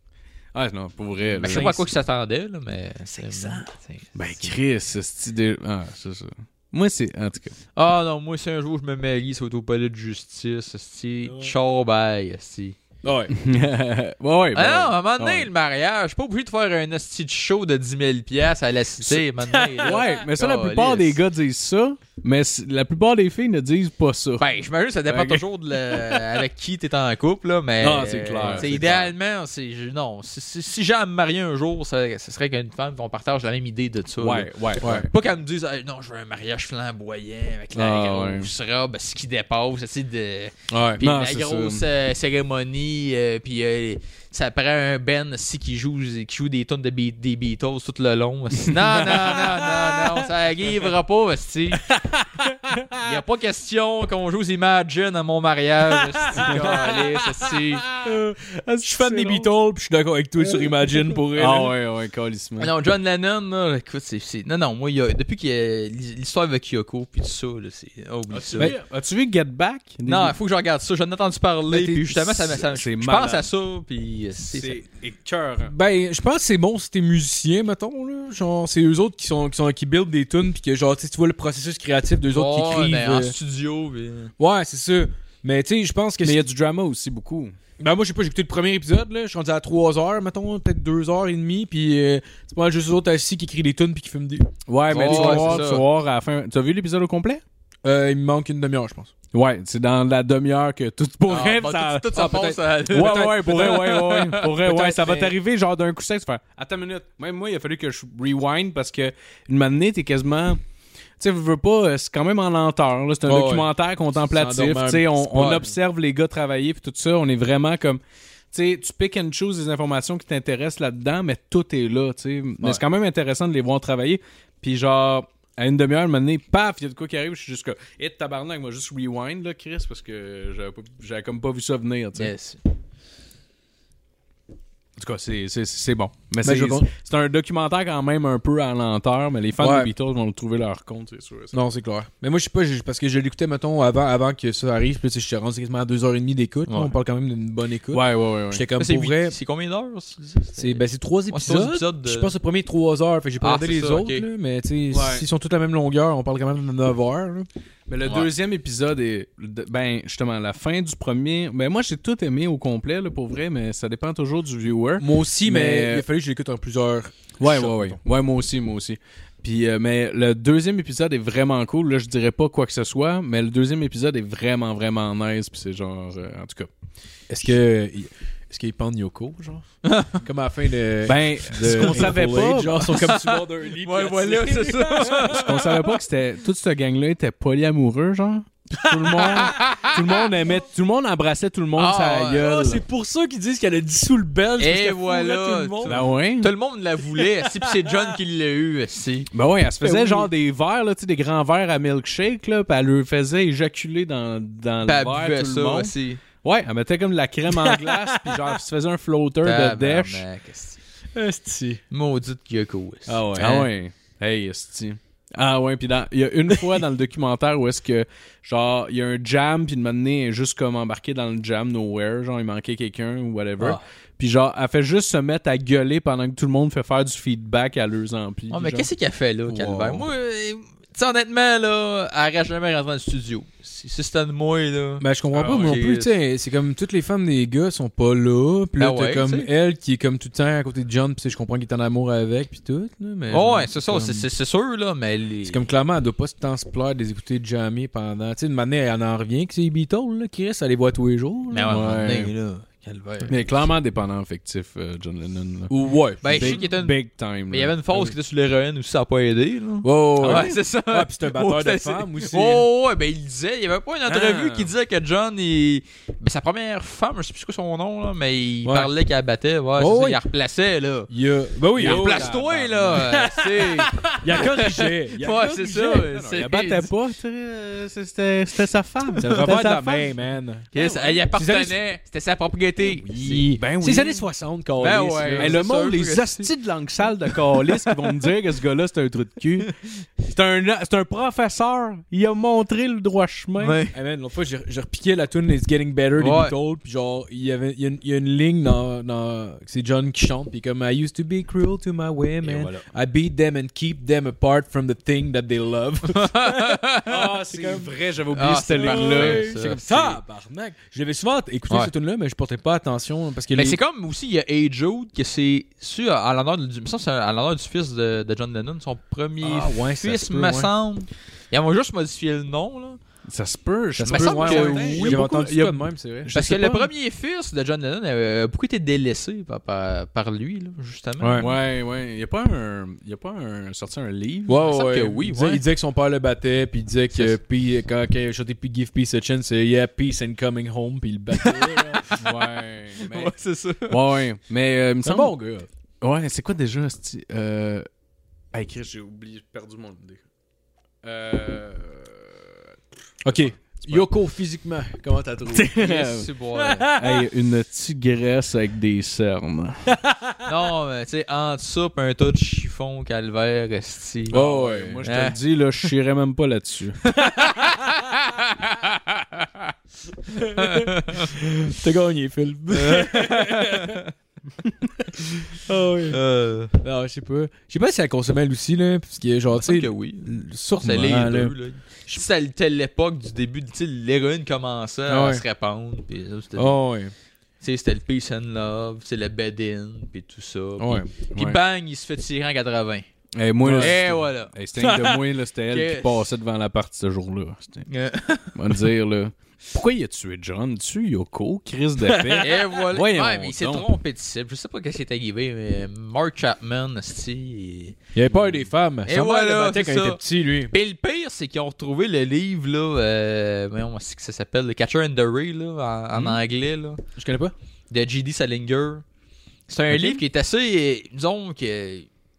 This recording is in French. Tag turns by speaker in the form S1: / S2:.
S1: Ah non, pour vrai.
S2: mais
S1: là.
S2: Ben, je sais pas à quoi que s'attendait, là, mais. C'est
S1: Ben, Chris, ce style de... Ah, c'est ça. Moi, c'est... En tout cas.
S2: Ah non, moi, si un jour je me marie, c'est au palais de justice, c'est
S3: Ouais.
S2: Ciao, bye, esti.
S3: Ouais.
S1: ouais, ouais. ben,
S2: Ah non, à un moment donné,
S1: ouais.
S2: le mariage, je suis pas obligé de faire un esti de show de 10 000 piastres à la cité, maintenant. là.
S1: Ouais, mais ça, la
S2: Calisse.
S1: plupart des gars disent ça, mais c- la plupart des filles ne disent pas ça.
S2: Ben, j'imagine que ça dépend
S1: Ok.
S2: toujours de la- avec qui t'es en couple, là, mais.
S1: Non, c'est clair,
S2: euh, t'sais,
S1: c'est
S2: idéalement, c'est. je- Non, si, si, si j'ai à me marier un jour, ça, ce serait qu'une femme, qu'on partage la même idée de ça. là.
S1: ouais, ouais, ouais.
S2: Pas qu'elle me dise, Hey, non, je veux un mariage flamboyant avec la
S1: Ah,
S2: grosse robe, ce qui dépasse, tu sais, de.
S3: Ouais.
S2: Puis
S1: Non,
S2: la
S1: c'est
S2: grosse euh, cérémonie, euh, puis euh, ça prend un Ben aussi qui joue, qui joue des tonnes de Be- des Beatles tout le long. aussi. Non, non, non, non, non, ça arrivera pas, aussi. Il n'y a pas question qu'on joue aux Imagine à mon mariage, aussi, câlisse, aussi.
S3: Je suis fan des Beatles, puis je suis d'accord avec toi sur Imagine pour elle.
S1: Ah ouais, ouais, calissement.
S2: Non, John Lennon, là, écoute, c'est... c'est- Non, non, moi, il y a- depuis qu'il y a l'histoire avec Kyoko, puis tout ça, là, c'est... oh, oublie ça.
S1: Ben, As-tu vu Get Back?
S2: Non, il faut que je regarde ça. J'en ai entendu parler,
S1: Mais Ben, t'es-
S2: puis justement, ça, me- ça me-
S1: c'est
S2: je
S1: malade.
S2: pense à ça, puis euh, c'est... ça-
S1: écœurant.
S3: Ben, je pense que c'est bon si t'es musicien, mettons, là. Genre, c'est eux autres qui sont, qui sont, qui build des tunes, puis que, genre, tu sais, tu vois le processus créatif d'eux autres
S2: Ouais,
S3: qui écrivent.
S2: mais en
S3: euh,
S2: studio, puis...
S3: Ouais, c'est ça. Mais, tu sais, je pense que
S1: Mais il y
S3: c'est.
S1: a du drama aussi, beaucoup.
S3: Ben, moi, je sais pas, j'ai écouté le premier épisode, là. Je suis rendu à 3 heures, mettons, peut-être 2 heures et demie, puis euh, c'est pas mal juste eux autres assis qui écrivent des tunes, puis qui fument des.
S1: Ouais, mais
S2: Ouais,
S1: tu
S2: ouais,
S1: vas voir,
S2: c'est
S1: tu
S2: ça.
S1: vas voir à la fin... Tu as vu l'épisode au complet?
S3: Euh, il me manque une demi-heure, je pense.
S1: Ouais, c'est dans la demi-heure que tout pour
S2: Ah,
S1: elle,
S2: bah,
S1: ça...
S2: tout, tout ça
S3: ah,
S2: passe à...
S1: Ouais, ouais, ouais, pour vrai,
S3: peut-être.
S1: ouais, ouais, ouais. Pour vrai, ouais,
S3: Peut-être,
S1: ça va
S3: mais-
S1: t'arriver genre d'un coup sec, tu fais Attends une minute. Même moi, il a fallu que je rewind parce que une matinée, t'es quasiment. Tu sais, vous veux pas, euh, c'est quand même en lenteur. là. C'est un
S3: Ouais,
S1: documentaire contemplatif.
S3: S'endormir un
S1: Tu sais,
S3: petit
S1: on,
S3: peu,
S1: on
S3: ouais.
S1: observe les gars travailler puis tout ça. On est vraiment comme. Tu sais, tu pick and choose les informations qui t'intéressent là-dedans, mais tout est là. tu sais. Mais
S3: Ouais.
S1: c'est quand même intéressant de les voir travailler. Puis genre. À une demi-heure, une matinée, paf, il y a de quoi qui arrive, je suis juste comme, hé, tabarnak, moi, juste rewind, là, Chris, parce que j'avais pas- j'avais comme pas vu ça venir, tu sais.
S2: Yes.
S1: En tout cas, c'est- c'est c'est bon. Mais
S3: Ben,
S1: c'est
S3: je compte.
S1: c'est un documentaire quand même un peu à lenteur, mais les fans
S3: Ouais.
S1: des Beatles vont le trouver leur compte, c'est sûr.
S3: Non, c'est clair. Mais moi, je sais pas, j'ai- parce que je l'écoutais, mettons, avant, avant que ça arrive. Puis, là, tu sais, je suis rendu quasiment à 2h30 d'écoute. là,
S1: Ouais.
S3: On parle quand même d'une bonne écoute.
S1: Ouais, ouais, ouais. ouais.
S3: J'étais comme,
S2: C'est
S3: pour vrai,
S2: huit- c'est combien d'heures ce qu'ils disent?
S3: c'est ben, c'est trois
S2: Ouais, c'est trois
S3: épisodes.
S2: épisodes de-
S3: Je pense que le premier 3 heures. Fait que j'ai pas
S2: Ah,
S3: regardé
S2: c'est
S3: les
S2: ça,
S3: autres,
S2: ok.
S3: là, mais tu sais,
S1: Ouais.
S3: s'ils sont tous la même longueur, on parle quand même de 9 heures. là.
S1: Mais le
S2: Ouais.
S1: deuxième épisode est, de- ben, justement, la fin du premier. Ben, moi, j'ai tout aimé au complet, là, pour vrai, mais ça dépend toujours du viewer.
S3: Moi aussi, mais...
S1: Mais-
S3: il a fallu que je l'écoute en plusieurs.
S1: Ouais,
S3: shots,
S1: ouais, ouais.
S3: mettons.
S1: Ouais, moi aussi, moi aussi. Puis, euh, mais le deuxième épisode est vraiment cool. Là, je dirais pas quoi que ce soit, mais le deuxième épisode est vraiment, vraiment nice. Puis c'est genre, euh, en tout cas.
S3: Est-ce que. Est-ce qu'ils pendent Yoko, genre Comme à la fin de.
S1: Ben,
S3: de
S1: ce qu'on savait
S3: Hateful
S1: pas,
S3: Eight, genre, ils sont comme sur le bord d'un lit.
S2: Ouais, voilà, c'est ça.
S1: ce qu'on savait pas que c'était toute cette gang là était polyamoureux genre tout le monde tout le monde aimait tout le monde embrassait tout le monde
S2: Ah,
S1: sa
S2: ouais.
S1: gueule
S3: c'est pour ça qu'ils disent qu'elle a dissous le belge.
S2: parce qu'elle fourrait tout le monde.
S1: ben ouais
S2: Tout le monde la voulait, si pis c'est John qui l'a eu, si.
S1: ben ouais elle se faisait
S3: Ben oui.
S1: genre des verres là tu sais des grands verres à milkshake là puis elle le faisait éjaculer dans dans
S2: Pis elle
S1: le verre
S2: buvait
S1: tout
S2: ça,
S1: le monde
S2: si.
S1: ouais elle mettait comme de la crème en glace puis genre elle se faisait un flotteur de dèche
S2: Tabarnak, esti.
S3: Esti.
S2: Maudite Yoko, esti.
S3: Ah ouais.
S1: ah ouais hey esti ah ouais puis dans- il y a une fois dans le documentaire où est-ce que genre il y a un jam puis de m'amener juste comme embarqué dans le jam nowhere genre il manquait quelqu'un ou whatever
S2: Ah.
S1: Puis genre, elle fait juste se mettre à gueuler pendant que tout le monde fait faire du feedback à leurs amplis.
S2: Ouais, Ah, mais
S1: genre.
S2: qu'est-ce qu'elle fait là, Calvaire?
S3: Wow.
S2: Moi, euh, tu sais, honnêtement, là, elle reste jamais rentrée dans le studio. Si, si c'était de moi, là.
S3: Ben, je comprends
S2: Ah,
S3: pas, moi non
S2: ok.
S3: plus, tu sais, c'est comme toutes les femmes des gars sont pas là, pis là,
S2: Ah
S3: t'as
S2: ouais,
S3: comme
S2: tu sais.
S3: elle qui est comme tout le temps à côté de John, pis tu sais, je comprends qu'il est en amour avec, pis tout, là, mais...
S2: Oh,
S3: genre,
S2: ouais, c'est ça,
S3: comme-
S2: c'est- c'est c'est sûr, là, mais elle est.
S3: C'est comme clairement, elle doit pas se temps se plaire de les écouter jammer pendant... Tu sais, une manière, elle en revient que c'est les Beatles, là, Chris, elle les voit tous les jours,
S2: Mais à
S3: là.
S2: un moment
S1: Ouais.
S2: donné, là, Calvaire.
S1: Mais clairement dépendant affectif, euh, John Lennon. Là.
S3: Ou ouais.
S2: Ben, je sais
S1: big,
S2: qu'il était une-
S1: big time.
S2: Mais il y
S1: là.
S2: avait une phase qui était sur l'héroïne aussi, ça a pas aidé, là.
S3: Ouais, ouais, ouais.
S2: Ouais, c'est ça.
S3: Ouais, puis c'est un batteur de
S2: c'est-
S3: femmes aussi.
S2: Oh, ouais, ben il disait, il y avait pas une entrevue
S3: Ah.
S2: qui disait que John, il... ben, sa première femme, je sais plus quoi son nom, là, mais il
S3: Ouais.
S2: parlait qu'elle battait, ouais, c'est
S3: Oh,
S2: ça,
S3: oui.
S2: il la replaçait, là.
S3: Il y a... Ben oui,
S2: Il
S3: oh,
S2: replace-toi, là. c'est...
S3: Il a corrigé. il a
S2: Ouais,
S3: corrigé.
S2: c'est ça.
S1: Il
S2: c'est-
S1: la battait pas, tu sais, euh, c'était c'était sa femme.
S3: C'est le revers de
S1: sa
S3: la
S1: femme.
S3: main, man.
S2: Chris, elle y appartenait. C'était sa propriété.
S3: Oui.
S1: Ben oui.
S3: C'est les années 60, quand
S2: Ben ouais.
S1: Mais le
S2: C'est
S1: monde,
S2: sûr
S1: les
S2: que
S1: hosties de langue sale de calice qui vont me dire que ce gars-là, c'est un trou de cul. C'est un, c'est un professeur. Il a montré le droit chemin.
S2: Ouais.
S3: Hey man, l'autre fois, j'ai j'ai repiqué la tune It's Getting Better des
S2: Ouais.
S3: Beatles, puis genre, il y, avait, il, y a une, il y a une ligne dans. dans c'est John qui chante, puis comme I used to be cruel to my women, I beat them and keep them apart from the thing that they love.
S1: Ah, c'est vrai, j'avais oublié
S2: Ah,
S1: cette
S2: c'est
S1: ligne-là.
S2: parfait, ça.
S3: C'est comme ça, barnac. Je l'avais souvent écouté
S2: Ouais.
S3: cette tune là mais je portais pas attention parce que
S2: Mais
S3: les-
S2: c'est comme aussi, il y a Hey Jude, que c'est sûr à l'honneur du, il me semble que c'est à l'honneur du fils de, de John Lennon, son premier
S3: Ah, ouais, ça
S2: fils,
S3: se peut,
S2: me
S3: ouais.
S2: semble. Ils ont juste modifié le nom, là.
S1: Ça se peut, je
S3: Ça se
S2: me
S3: peut,
S2: semble
S3: ouais,
S2: que
S3: ouais,
S2: oui,
S3: ouais.
S1: il y a
S3: J'avais
S1: beaucoup-
S3: entendu
S1: il y a-
S3: ça de même, c'est vrai.
S1: Je
S2: Parce que
S1: sais
S2: le
S1: pas.
S2: premier fils de John Lennon avait a beaucoup été délaissé par, par, par lui, là,
S3: Ouais.
S2: justement.
S1: Ouais, ouais. Il a pas un. Il a pas un. Sorti un livre.
S3: Ouais,
S2: me
S3: ouais,
S2: semble
S3: ouais.
S2: que oui,
S3: il, disait,
S2: ouais.
S3: il disait que son père le battait, puis il disait
S2: C'est
S3: que
S2: ça.
S3: puis, quand il a chanté puis Give Peace a Chance, c'est Yeah, Peace and Coming Home, puis il le battait. là.
S1: Ouais. Mais...
S2: Ouais, c'est ça.
S1: ouais, ouais. Mais euh, il me
S3: c'est un
S1: semble.
S3: bon gars.
S1: Ouais, c'est quoi déjà, c'ti- Euh. Hey, Chris, j'ai oublié, perdu mon idée. Euh.
S3: Ok. Yoko physiquement, comment t'as trouvé
S2: Yes, c'est bon, ouais.
S1: hey, une tigresse avec des cernes.
S2: non, mais tu sais, en dessous, pis un tas de chiffon, calvaire, esti.
S1: Oh, ouais. Moi, je te
S2: Ah.
S1: le dis, là, je chierais même pas là-dessus.
S3: T'as gagné, Phil. Ah oui.
S2: Euh,
S3: Non, je sais pas. Je sais pas si elle consommait elle aussi, là, parce que genre, tu
S2: c'est
S3: sais,
S2: que oui.
S3: l- sûrement,
S2: C'est les
S3: hein, là.
S2: deux, là. Je sais que c'était l'époque du début, tu sais, l'héroïne commençait
S3: Ah
S2: à
S3: ouais.
S2: se répandre, pis ça, c'était...
S3: Ah ouais.
S2: Tu sais, c'était le peace and love, c'est le bed-in, pis tout ça. Pis,
S1: Ouais.
S2: pis
S1: ouais.
S2: bang, il se fait tirer en 80.
S1: Hey, moi, là,
S2: Et voilà.
S1: hey, c'était un de moi, là, c'était elle qui
S2: Yes.
S1: passait devant l'appart ce jour-là. C'était-
S2: Euh,
S1: On va dire, là. Pourquoi il a tué John? Tu, Yoko, Chris de paix.
S2: Et voilà.
S1: Voyons
S2: ouais, mais il s'est
S1: donc.
S2: trompé de cible. Je sais pas qu'est-ce qui est arrivé, mais Mark Chapman, esti,
S3: Il avait peur des femmes.
S2: Et
S3: Sûrement, elle le
S2: voilà,
S3: battait
S2: c'est
S3: quand il
S2: ça.
S3: était petit, lui.
S2: Pis le pire, c'est qu'ils ont retrouvé le livre, là, euh, voyons, c'est que ça s'appelle, le Catcher in the Ray, là, en, en
S3: Hmm.
S2: anglais, là,
S3: Je connais pas.
S2: de J.D. Salinger. C'est un
S3: Ok.
S2: livre qui est assez, euh, disons, que,